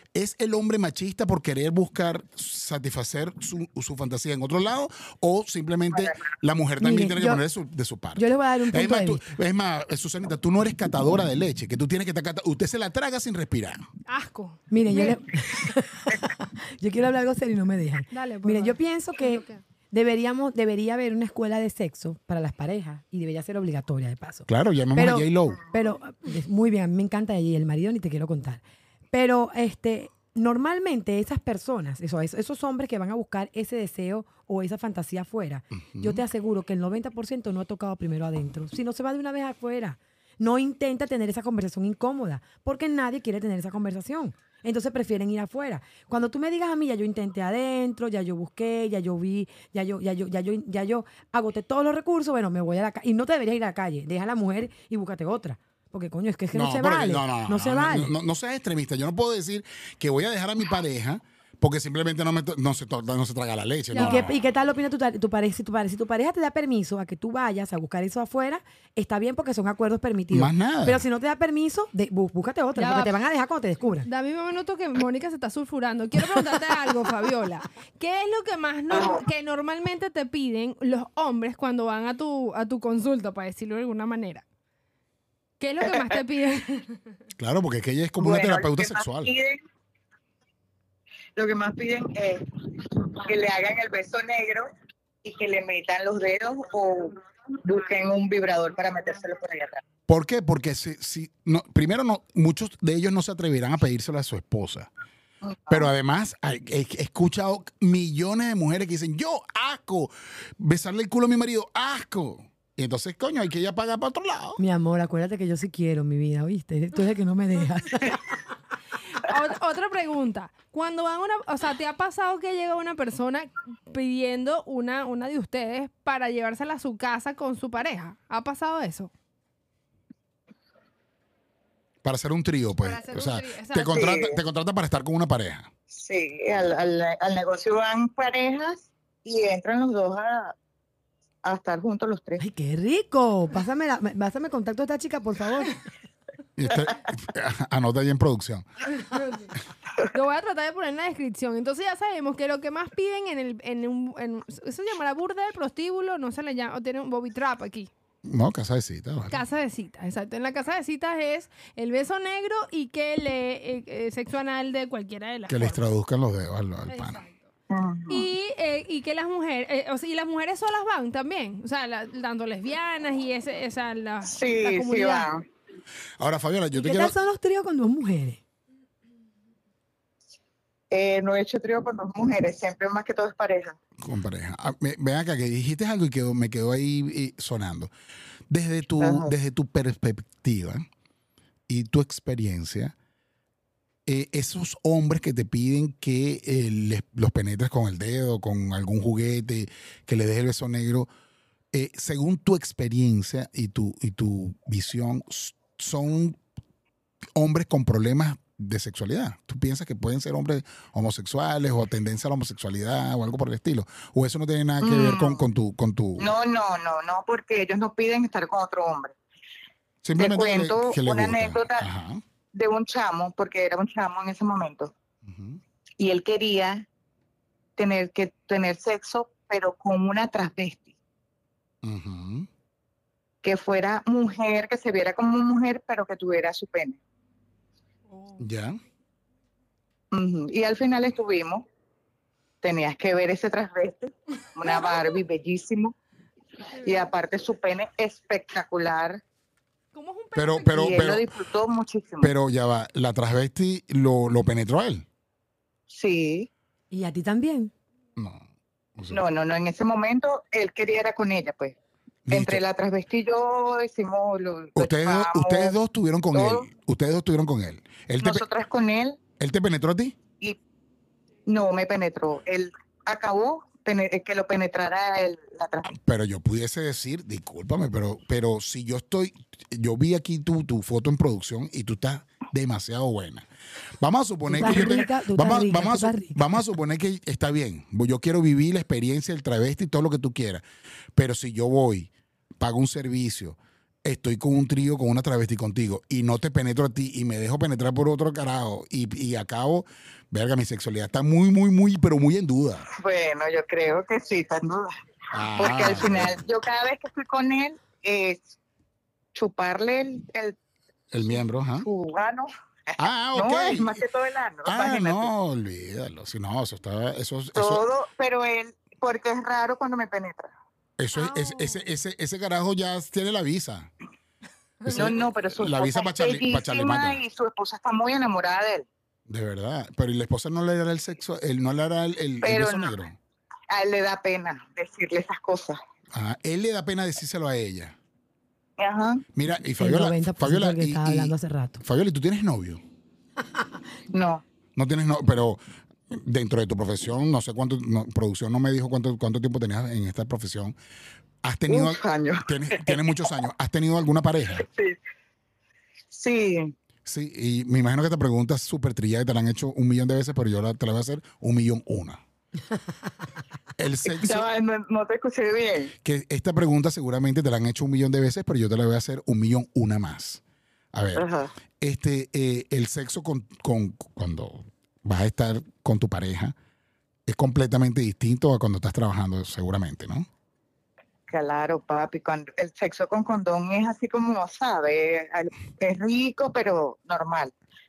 ¿es el hombre machista por querer buscar satisfacer su, su fantasía en otro lado? ¿O simplemente la mujer también Miren, tiene que yo- poner de su, de su parte? Yo les voy a dar un es punto más, de tú, vista. es más, Susanita, tú no eres catadora de leche, que tú tienes que estar cata- Usted se la traga sin respirar. Asco. Miren, yo, le- yo quiero hablar algo serio y no me dejan. Dale, por Miren, yo favor. pienso que Ok. deberíamos, debería haber una escuela de sexo para las parejas y debería ser obligatoria de paso. Claro, llamamos Pero- a J-Lo. Pero es muy bien, a mí me encanta y el marido ni te quiero contar. Pero este, normalmente esas personas, eso- eso- esos hombres que van a buscar ese deseo o esa fantasía afuera, yo te aseguro que el 90% no ha tocado primero adentro, si no se va de una vez afuera. No intenta tener esa conversación incómoda, porque nadie quiere tener esa conversación. Entonces prefieren ir afuera. Cuando tú me digas a mí, ya yo intenté adentro, ya yo busqué, ya yo vi, ya yo, ya yo, ya yo, ya yo agoté todos los recursos, bueno, me voy a la calle. Y no te deberías ir a la calle, deja a la mujer y búscate otra. Porque coño, es que, es que no, se pero- vale. No, no, no, se no, vale. No, no seas extremista. Yo no puedo decir que voy a dejar a mi pareja porque simplemente no, me to- no, se, to- no se traga la leche. ¿Y, no, qué, no, y qué tal opina tu, ta- tu pareja? Si tu, pare- si tu pareja te da permiso a que tú vayas a buscar eso afuera, está bien porque son acuerdos permitidos. Más nada. Pero si no te da permiso, de- bú- búscate otra, Ya porque va. te van a dejar cuando te descubran. Dame un minuto que Mónica se está sulfurando. Quiero preguntarte algo, Fabiola. ¿Qué es lo que más no- que normalmente te piden los hombres cuando van a tu, a tu consulta, para decirlo de alguna manera? ¿Qué es lo que más te piden? Claro, porque es que ella es como una Bueno, lo terapeuta que más sexual. piden- lo que más piden es que le hagan el beso negro y que le metan los dedos o busquen un vibrador para metérselo por allá atrás. ¿Por qué? Porque si, si- no, primero, no, muchos de ellos no se atreverán a pedírselo a su esposa. Ah. Pero además, hay- he he escuchado millones de mujeres que dicen, yo, asco, besarle el culo a mi marido, asco. Y entonces, coño, hay que ya pagar para otro lado. Mi amor, acuérdate que yo sí quiero mi vida, ¿viste? Tú eres el que no me dejas. Ot- otra pregunta. Cuando van a una, o sea, ¿te ha pasado que llega una persona pidiendo una, una de ustedes para llevársela a su casa con su pareja? ¿Ha pasado eso? Eh, Para hacer un trío, pues. Para hacer o un sea, trío, te exacto. contrata, Sí. te contrata para estar con una pareja. Sí, al, al- al negocio van parejas y entran los dos a, a estar juntos los tres. ¡Ay, qué rico! Pásame, la- pásame contacto de esta chica, por favor. Y este- anota ahí en producción. Lo voy a tratar de poner en la descripción. Entonces ya sabemos que lo que más piden en el... En un, en- eso se llamará burda del prostíbulo, no se le llama, o tiene un bobby trap aquí. No, casa de cita. vale. Casa de citas, exacto. En la casa de citas es el beso negro y que le... eh, eh, sexo anal de cualquiera de las Que les formas. traduzcan los dedos al, al pana. Exacto. Ujú. Y, eh, y que las mujeres, eh, o sea, y las mujeres solas van también, o sea, la- tanto lesbianas y ese, esa, la, la Sí, sí comunidad. van. Ahora, Fabiola, yo ¿Qué te quiero. tal son los tríos con dos mujeres? Eh, no he hecho trío con dos mujeres, siempre más que todo es pareja. Con pareja. Ah, me- ven acá, que dijiste algo y quedó, me quedó ahí eh, sonando. Desde tu, Ajá. desde tu perspectiva y tu experiencia, eh, esos hombres que te piden que eh, les- los penetres con el dedo, con algún juguete, que le des el beso negro, eh, según tu experiencia y tu, y tu visión, s- son hombres con problemas de sexualidad. ¿Tú piensas que pueden ser hombres homosexuales o tendencia a la homosexualidad o algo por el estilo? ¿O eso no tiene nada que ver con, con tu... Con tu Mm. No, no, no, no, porque ellos no piden estar con otro hombre. simplemente te que le- cuento que le una gusta? anécdota. Ajá. De un chamo, porque era un chamo en ese momento. Ujú. y él quería tener que tener sexo, pero con una transvesti, Ujú. que fuera mujer, que se viera como mujer, pero que tuviera su pene. Ya. Ujú. Y al final estuvimos, tenías que ver ese transvesti, una Barbie bellísimo, y aparte su pene espectacular, ¿Cómo es un Pero- pene pero- y él lo disfrutó muchísimo. Pero ya va, la transvesti lo, lo penetró a él. sí, Y a ti también. No. O sea, no, no, no, en ese momento él quería era con ella, pues. listo. Entre la transvesti y yo hicimos lo, lo ustedes, dos, chupamos, ustedes dos tuvieron con todo. él. Ustedes dos tuvieron con él. Él te, pe- nosotras con él, él te penetró a ti. y no me penetró. Él acabó pene- eh, que lo penetrara el, la trans- Pero yo pudiese decir, discúlpame, pero, pero si yo estoy, yo vi aquí tu, tu foto en producción y tú estás demasiado buena. Vamos a suponer Tú que estás yo te- rica, tú vamos, estás a- vamos rica, tú a, estás su- rica. vamos a suponer que está bien. Pues Yo quiero vivir la experiencia del travesti y todo lo que tú quieras. Pero si yo voy, pago un servicio, estoy con un trío, con una travesti contigo y no te penetro a ti y me dejo penetrar por otro carajo y, y acabo, verga, mi sexualidad está muy, muy, muy, pero muy en duda. Bueno, yo creo que sí, sin duda. Porque Ah, al final, yo cada vez que estoy con él, es chuparle el, el El miembro, ajá. su ano. Ah, ok. No, es más que todo el ano. Ah, imagínate. no, olvídalo. Si no, eso está. Eso, eso, Todo, pero él, porque es raro cuando me penetra. eso es- es- Au. ese, ese, ese carajo ya tiene la visa. Ese- No, no, pero su La visa esposa para es bellísima Charlie y su esposa está muy enamorada de él. De verdad. Pero ¿y la esposa no le dará el sexo, él no le hará el, el, el Pero beso no. negro. A él le da pena decirle esas cosas. Ajá, él le da pena decírselo a ella. Ajá. Mira, y el Fabiola. 90% Fabiola, del que y, estaba y- hablando hace rato. Fabiola, ¿y tú tienes novio? No. No tienes novio, pero dentro de tu profesión, no sé cuánto, no, producción no me dijo cuánto, cuánto tiempo tenías en esta profesión. ¿Has tenido, Un año. tienes, tienes muchos años, has tenido alguna pareja? Sí. Sí. Sí, y me imagino que esta pregunta es súper trillada y te la han hecho un millón de veces, pero yo la, te la voy a hacer un millón una. El sexo, Ya va, no, no te escuché bien. que esta pregunta seguramente te la han hecho un millón de veces, pero yo te la voy a hacer un millón una más. A ver, Ajá. este, eh, el sexo con, con- cuando vas a estar con tu pareja es completamente distinto a cuando estás trabajando, seguramente, ¿no? Claro, papi, cuando el sexo con condón es así como, sabe, Al- es rico, pero normal.